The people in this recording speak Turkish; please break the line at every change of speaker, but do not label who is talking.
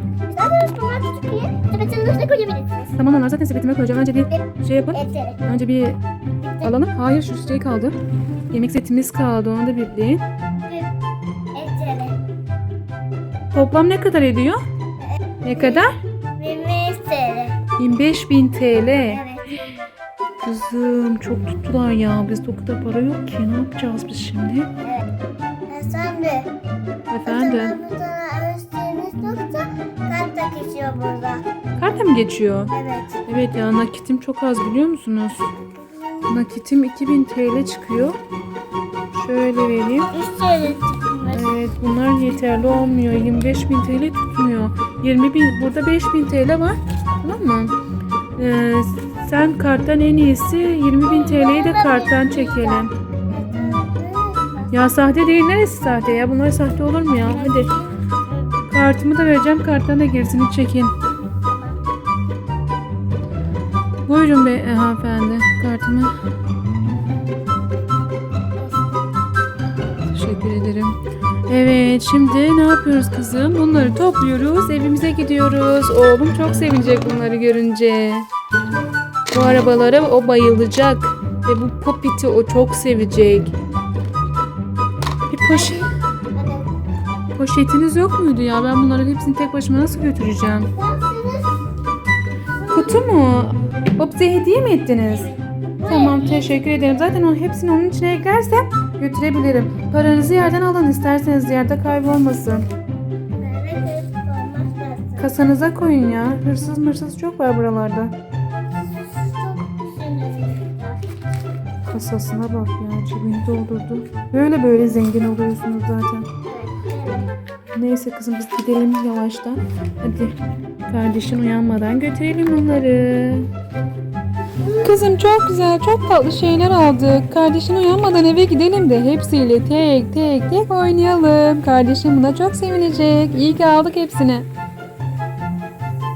Tamam onlar zaten sepetime koyacağım. Önce bir şey yapın. Önce bir alalım. Hayır şu şey kaldı. Yemek setimiz kaldı. Onu da bipleyin. Toplam ne kadar ediyor? Ne kadar? 25.000 TL. Kızım çok tuttular ya. Bizde o kadar para yok ki. Ne yapacağız biz şimdi?
Sen de.
Efendim?
Kart da geçiyor burada.
Karta mı geçiyor?
Evet.
Evet ya nakitim çok az biliyor musunuz? Nakitim 2000 TL çıkıyor. Şöyle vereyim.
Üç TL çıkmış.
Evet bunlar yeterli olmuyor. 25 bin TL tutmuyor. 20 bin burada 5 bin TL var. Tamam mı? Ee, sen karttan en iyisi 20 bin TL'yi de karttan çekelim. Ya sahte değil neresi sahte ya? Bunlar sahte olur mu ya? Hadi kartımı da vereceğim. Karttan da gerisini çekin. Buyurun be e, hanımefendi. Kartımı. Teşekkür ederim. Evet şimdi ne yapıyoruz kızım? Bunları topluyoruz. Evimize gidiyoruz. Oğlum çok sevinecek bunları görünce. Bu arabalara o bayılacak. Ve bu popiti o çok sevecek. Bir poşet, poşetiniz yok muydu ya? Ben bunların hepsini tek başıma nasıl götüreceğim? Kutu mu? Bize hediye mi ettiniz? Tamam teşekkür ederim. Zaten onun hepsini onun içine eklersem götürebilirim. Paranızı yerden alın isterseniz yerde kaybolmasın. Kasanıza koyun ya. Hırsız mırsız çok var buralarda. Kasasına bak ya cebini doldurdu. Böyle böyle zengin oluyorsunuz zaten. Neyse kızım biz gidelim yavaştan. Hadi kardeşin uyanmadan götürelim onları. Kızım çok güzel, çok tatlı şeyler aldık. Kardeşin uyanmadan eve gidelim de hepsiyle tek tek tek oynayalım. Kardeşim buna çok sevinecek. İyi ki aldık hepsini.